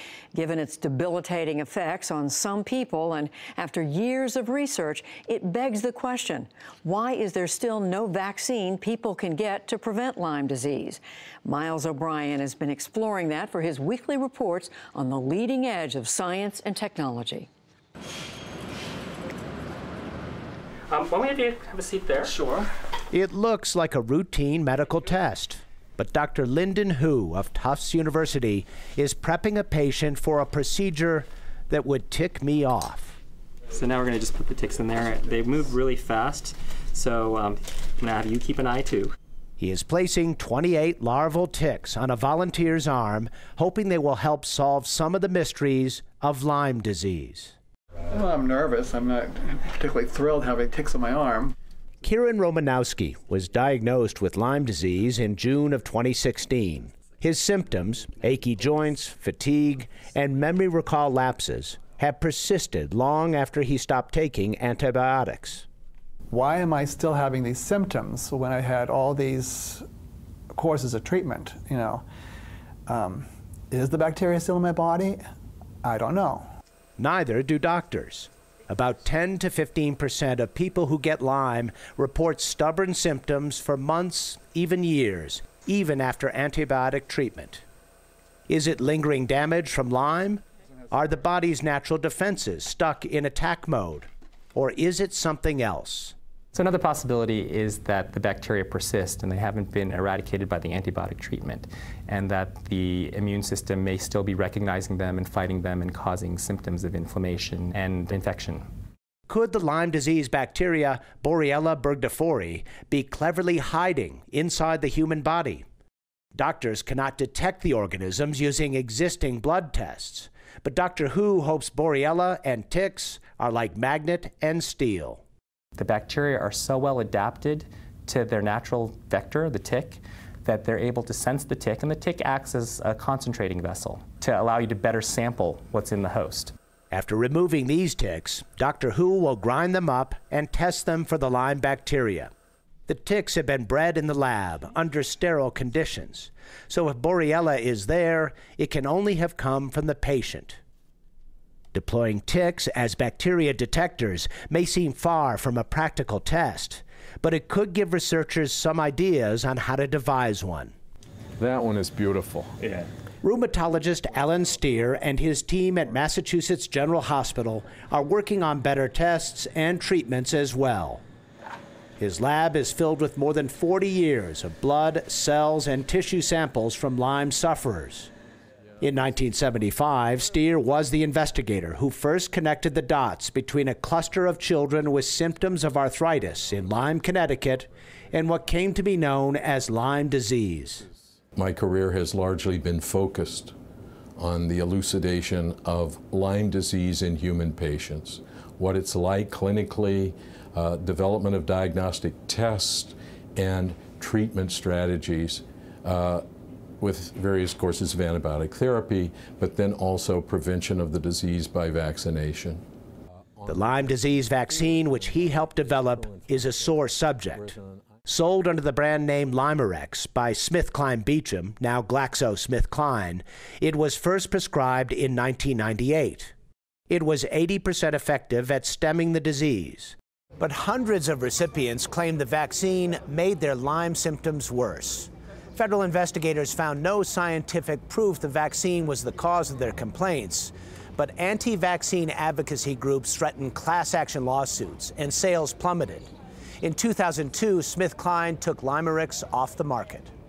Given its debilitating effects on some people and after years of research, it begs the question, why is there still no vaccine people can get to prevent Lyme disease? Miles O'Brien has been exploring that for his weekly reports on the leading edge of science and technology. Um, why don't you have a seat there? Sure. It looks like a routine medical test. But Dr. Linden Hu of Tufts University is prepping a patient for a procedure that would tick me off. So now we're going to just put the ticks in there. They move really fast, so um, I'm going to have you keep an eye too. He is placing 28 larval ticks on a volunteer's arm, hoping they will help solve some of the mysteries of Lyme disease. Well, I'm nervous. I'm not particularly thrilled having ticks on my arm. Kieran Romanowski was diagnosed with Lyme disease in June of 2016. His symptoms, achy joints, fatigue, and memory recall lapses, have persisted long after he stopped taking antibiotics why am I still having these symptoms when I had all these courses of treatment? You know, um, is the bacteria still in my body? I don't know. Neither do doctors. About 10 to 15 percent of people who get Lyme report stubborn symptoms for months, even years, even after antibiotic treatment. Is it lingering damage from Lyme? Are the body's natural defenses stuck in attack mode? Or is it something else? So another possibility is that the bacteria persist and they haven't been eradicated by the antibiotic treatment, and that the immune system may still be recognizing them and fighting them and causing symptoms of inflammation and infection. Could the Lyme disease bacteria Borrelia burgdorferi be cleverly hiding inside the human body? Doctors cannot detect the organisms using existing blood tests, but Dr. Hu hopes Borrelia and ticks are like magnet and steel. The bacteria are so well adapted to their natural vector, the tick, that they're able to sense the tick, and the tick acts as a concentrating vessel to allow you to better sample what's in the host. After removing these ticks, Dr. Hu will grind them up and test them for the Lyme bacteria. The ticks have been bred in the lab under sterile conditions, so if Borrelia is there, it can only have come from the patient. Deploying ticks as bacteria detectors may seem far from a practical test, but it could give researchers some ideas on how to devise one. That one is beautiful. Yeah. Rheumatologist Allen Steere and his team at Massachusetts General Hospital are working on better tests and treatments as well. His lab is filled with more than 40 years of blood, cells, and tissue samples from Lyme sufferers. In 1975, Steere was the investigator who first connected the dots between a cluster of children with symptoms of arthritis in Lyme, Connecticut, and what came to be known as Lyme disease. My career has largely been focused on the elucidation of Lyme disease in human patients, what it's like clinically, uh, development of diagnostic tests, and treatment strategies. Uh, with various courses of antibiotic therapy, but then also prevention of the disease by vaccination. The Lyme disease vaccine, which he helped develop, is a sore subject. Sold under the brand name LYMErix by SmithKline Beecham, now GlaxoSmithKline, it was first prescribed in 1998. It was 80% effective at stemming the disease. But hundreds of recipients claimed the vaccine made their Lyme symptoms worse. Federal investigators found no scientific proof the vaccine was the cause of their complaints, but anti vaccine advocacy groups threatened class action lawsuits and sales plummeted. In 2002, SmithKline took LYMErix off the market.